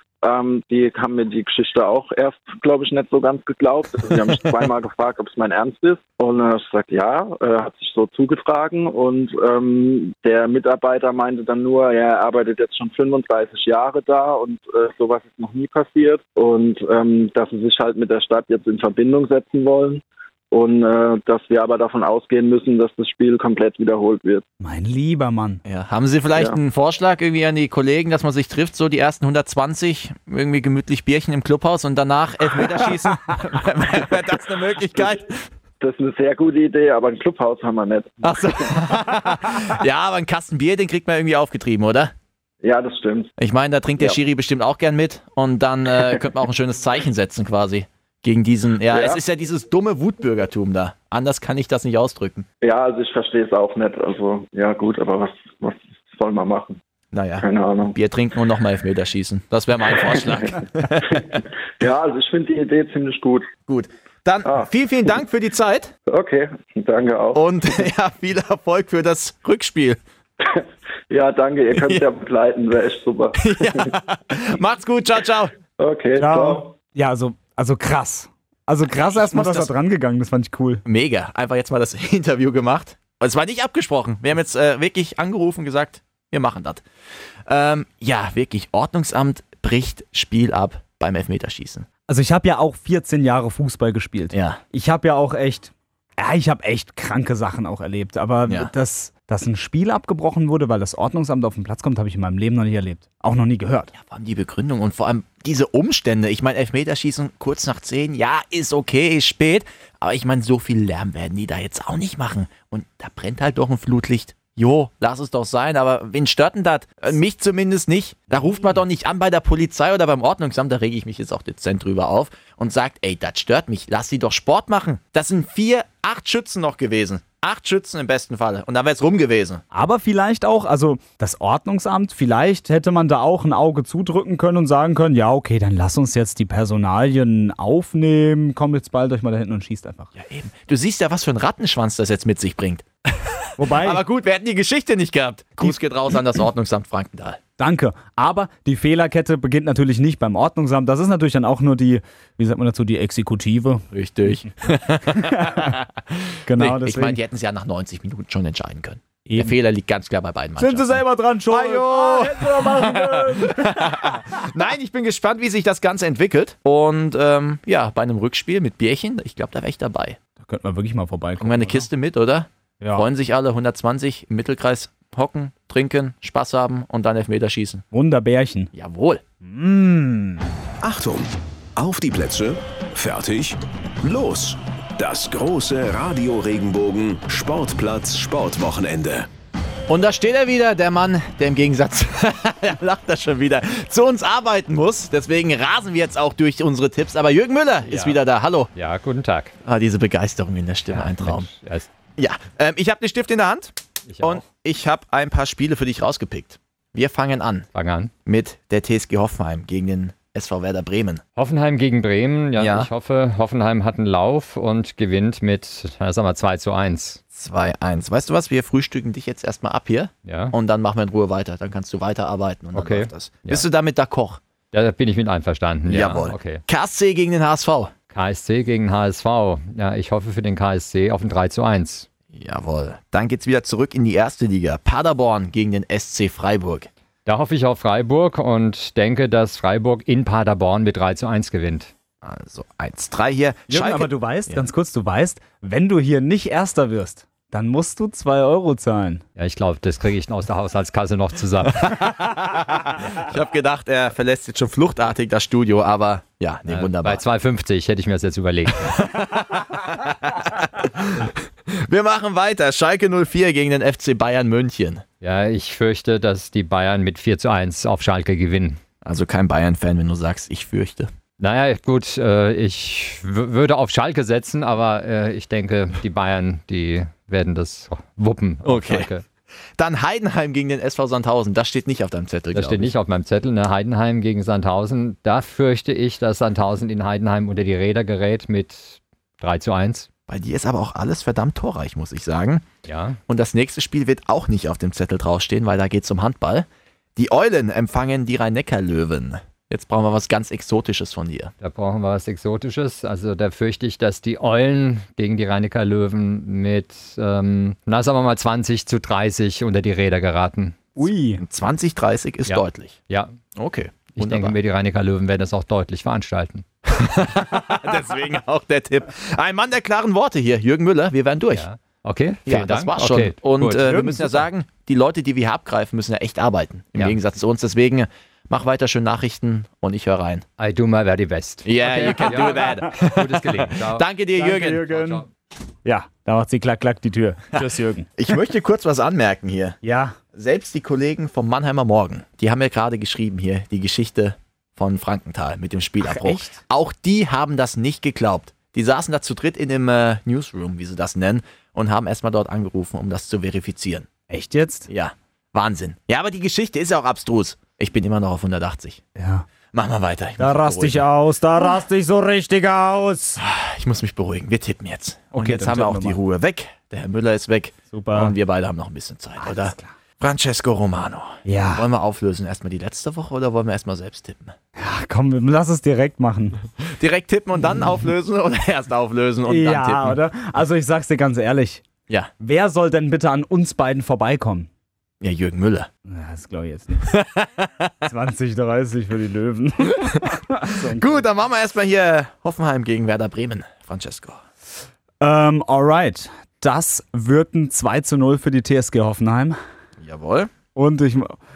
ähm, die haben mir die Geschichte auch erst, glaube ich, nicht so ganz geglaubt. Also die haben mich zweimal gefragt, ob es mein Ernst ist. Und äh, ich gesagt, ja, äh, hat sich so zugetragen. Und ähm, der Mitarbeiter meinte dann nur, ja, er arbeitet jetzt schon 35 Jahre da und äh, sowas ist noch nie passiert. Und ähm, dass sie sich halt mit der Stadt jetzt in Verbindung setzen wollen. Und äh, dass wir aber davon ausgehen müssen, dass das Spiel komplett wiederholt wird. Mein lieber Mann. Ja. Haben Sie vielleicht Ja. einen Vorschlag irgendwie an die Kollegen, dass man sich trifft, so die ersten 120, irgendwie gemütlich Bierchen im Clubhaus und danach Elfmeterschießen? Wäre das eine Möglichkeit? Das ist eine sehr gute Idee, aber ein Clubhaus haben wir nicht. Ach so. ja, aber einen Kasten Bier, den kriegt man irgendwie aufgetrieben, oder? Ja, das stimmt. Ich meine, da trinkt der Ja. Schiri bestimmt auch gern mit und dann äh, könnte man auch ein schönes Zeichen setzen quasi gegen diesen, ja, Ja. es ist ja dieses dumme Wutbürgertum da. Anders kann ich das nicht ausdrücken. Ja, also ich verstehe es auch nicht. Also, ja, gut, aber was, was soll man machen? Naja, Keine Ahnung. Bier trinken und nochmal Elfmeter schießen. Das wäre mein Vorschlag. Ja, also ich finde die Idee ziemlich gut. Gut, dann Ah. vielen, vielen Dank für die Zeit Okay, danke auch. und ja, viel Erfolg für das Rückspiel. Ja, danke, ihr könnt ja begleiten, wäre echt super. Macht's gut, ciao, ciao. Okay, ciao. Ja, also, also krass. Also krass erstmal, muss dass er das- dran gegangen ist, fand ich cool. Mega, einfach jetzt mal das Interview gemacht. Und es war nicht abgesprochen. Wir haben jetzt äh, wirklich angerufen, gesagt, wir machen das. Ähm, ja, wirklich, Ordnungsamt bricht Spiel ab beim Elfmeterschießen. Also ich habe ja auch 14 Jahre Fußball gespielt. Ja. Ich habe ja auch echt, ja, ich habe echt kranke Sachen auch erlebt. Aber Ja. dass, dass ein Spiel abgebrochen wurde, weil das Ordnungsamt auf den Platz kommt, habe ich in meinem Leben noch nicht erlebt. Auch noch nie gehört. Vor allem die Begründung und vor allem diese Umstände. Ich meine, Elfmeterschießen kurz nach 10, ja, ist okay, ist spät. Aber ich meine, so viel Lärm werden die da jetzt auch nicht machen. Und da brennt halt doch ein Flutlicht. Jo, lass es doch sein, aber wen stört denn das? Äh, Mich zumindest nicht. Da ruft man doch nicht an bei der Polizei oder beim Ordnungsamt, da rege ich mich jetzt auch dezent drüber auf und sagt, ey, das stört mich, lass sie doch Sport machen. Das sind vier, acht Schützen noch gewesen. Acht Schützen im besten Falle. Und dann wär's rum gewesen. Aber vielleicht auch, also das Ordnungsamt, vielleicht hätte man da auch ein Auge zudrücken können und sagen können, ja, okay, dann lass uns jetzt die Personalien aufnehmen, kommt jetzt bald euch mal da hinten und schießt einfach. Ja, eben. Du siehst ja, was für ein Rattenschwanz das jetzt mit sich bringt. Wobei, Aber gut, wir hätten die Geschichte nicht gehabt. Gruß geht raus an das Ordnungsamt Frankenthal. danke, aber die Fehlerkette beginnt natürlich nicht beim Ordnungsamt, das ist natürlich dann auch nur die, wie sagt man dazu, die Exekutive. Richtig. Genau, ich deswegen. meine, die hätten es ja nach 90 Minuten schon entscheiden können. Der Eben. Fehler liegt ganz klar bei beiden sind Mannschaften. sie selber dran schuld? Ah, hätten wir machen können. Nein, ich bin gespannt, wie sich das Ganze entwickelt. Und ähm, ja, bei einem Rückspiel mit Bierchen, ich glaube, da wäre ich dabei. da könnten wir wirklich mal vorbeikommen. Bringen wir eine Kiste mit, oder? Ja. Freuen sich alle, 120 im Mittelkreis hocken, trinken, Spaß haben und dann Elfmeter schießen. Wunderbärchen. Jawohl. Achtung! Auf die Plätze, fertig, los! Das große Radio Regenbogen Sportplatz Sportwochenende. Und da steht er wieder, der Mann, der im Gegensatz, er lacht da schon wieder, zu uns arbeiten muss. Deswegen rasen wir jetzt auch durch unsere Tipps. Aber Jürgen Müller ist wieder da. Hallo. Ja, guten Tag. Ah, diese Begeisterung in der Stimme, ein Traum. Mensch, ja, ist- Ja, ähm, ich habe den Stift in der Hand ich und auch. ich habe ein paar Spiele für dich rausgepickt. Wir fangen an Fang an. mit der TSG Hoffenheim gegen den SV Werder Bremen. Hoffenheim gegen Bremen. Ja, Ja. ich hoffe, Hoffenheim hat einen Lauf und gewinnt mit, na, sagen wir, 2 zu 1. 2-1. Weißt du was? Wir frühstücken dich jetzt erstmal ab hier Ja, und dann machen wir in Ruhe weiter. Dann kannst du weiterarbeiten und dann Okay. läuft das. Bist du damit d'accord? da bin ich mit einverstanden. Ja, Jawohl. Okay. KSC gegen den HSV. KSC gegen HSV. Ja, ich hoffe für den KSC auf ein 3 zu 1. Jawohl. Dann geht's wieder zurück in die erste Liga. Paderborn gegen den SC Freiburg. Da hoffe ich auf Freiburg und denke, dass Freiburg in Paderborn mit 3 zu 1 gewinnt. Also 1-3 hier. Jürgen, aber du weißt, ganz kurz, du weißt, wenn du hier nicht Erster wirst, dann musst du 2 Euro zahlen. Ja, ich glaube, das kriege ich aus der Haushaltskasse noch zusammen. ich habe gedacht, er verlässt jetzt schon fluchtartig das Studio, aber ja, nee, Bei wunderbar. 2,50 hätte ich mir das jetzt überlegt. Wir machen weiter. Schalke 04 gegen den FC Bayern München. Ja, ich fürchte, dass die Bayern mit 4 zu 1 auf Schalke gewinnen. Also kein Bayern-Fan, wenn du sagst, ich fürchte. Naja, gut, äh, ich w- würde auf Schalke setzen, aber äh, ich denke, die Bayern, die werden das wuppen. auf Okay. Schalke. Dann Heidenheim gegen den SV Sandhausen. Das steht nicht auf deinem Zettel. Das glaub steht ich. nicht auf meinem Zettel, ne? Heidenheim gegen Sandhausen. Da fürchte ich, dass Sandhausen in Heidenheim unter die Räder gerät mit 3 zu 1. Bei dir ist aber auch alles verdammt torreich, muss ich sagen. Ja, Und das nächste Spiel wird auch nicht auf dem Zettel draufstehen, weil da geht's um Handball. Die Eulen empfangen die Rhein-Neckar-Löwen. Jetzt brauchen wir was ganz Exotisches von dir. da brauchen wir was Exotisches. Also da fürchte ich, dass die Eulen gegen die Rheinecker Löwen mit, ähm, na sagen wir mal 20 zu 30 unter die Räder geraten. Ui. 2030 Um ist Ja. deutlich. Ja, Okay. ich denke mir, die Rheinecker Löwen werden das auch deutlich veranstalten. Deswegen auch der Tipp. Ein Mann der klaren Worte hier, Jürgen Müller. Wir wären durch. Ja. Okay, Ja, vielen das Dank. war's schon. Okay, und gut. äh, wir müssen ja sagen, die Leute, die wir hier abgreifen, müssen ja echt arbeiten. Im Ja. Gegensatz zu uns. Deswegen mach weiter schön Nachrichten und ich höre rein. I do my very best. Yeah, you can do Ja. that. Gutes Gelingen. Ciao. Danke dir, Jürgen. Jürgen. Ja, da macht sie klack, klack die Tür. Tschüss, Jürgen. Ich möchte kurz was anmerken hier. Ja, Selbst die Kollegen vom Mannheimer Morgen, die haben ja gerade geschrieben hier die Geschichte von Frankenthal mit dem Spielabbruch. echt? Auch die haben das nicht geglaubt. Die saßen da zu dritt in dem äh, Newsroom, wie sie das nennen, und haben erstmal dort angerufen, um das zu verifizieren. echt jetzt? Ja, Wahnsinn. Ja, aber die Geschichte ist ja auch abstrus. Ich bin immer noch auf 180. Ja. Mach mal weiter. Ich muss Da mich rast ich beruhigen. aus, da rast ich so richtig aus. Ich muss mich beruhigen. Wir tippen jetzt. Und Okay, jetzt dann haben wir tippen auch wir mal. die Ruhe weg. Der Herr Müller ist weg. Super. Und wir beide haben noch ein bisschen Zeit, oder? Francesco Romano. Ja, Wollen wir auflösen? Erstmal die letzte Woche oder wollen wir erstmal selbst tippen? ach komm, lass es direkt machen. Direkt tippen und dann auflösen oder erst auflösen und dann tippen? ja, oder? Also ich sag's dir ganz ehrlich, Ja. wer soll denn bitte an uns beiden vorbeikommen? Ja, Jürgen Müller. Na, Das glaube ich jetzt nicht. 20, 30 für die Löwen. Gut, dann machen wir erstmal hier Hoffenheim gegen Werder Bremen, Francesco. Ähm, alright. Das wird ein 2 zu 0 für die TSG Hoffenheim. Jawohl. Und ich.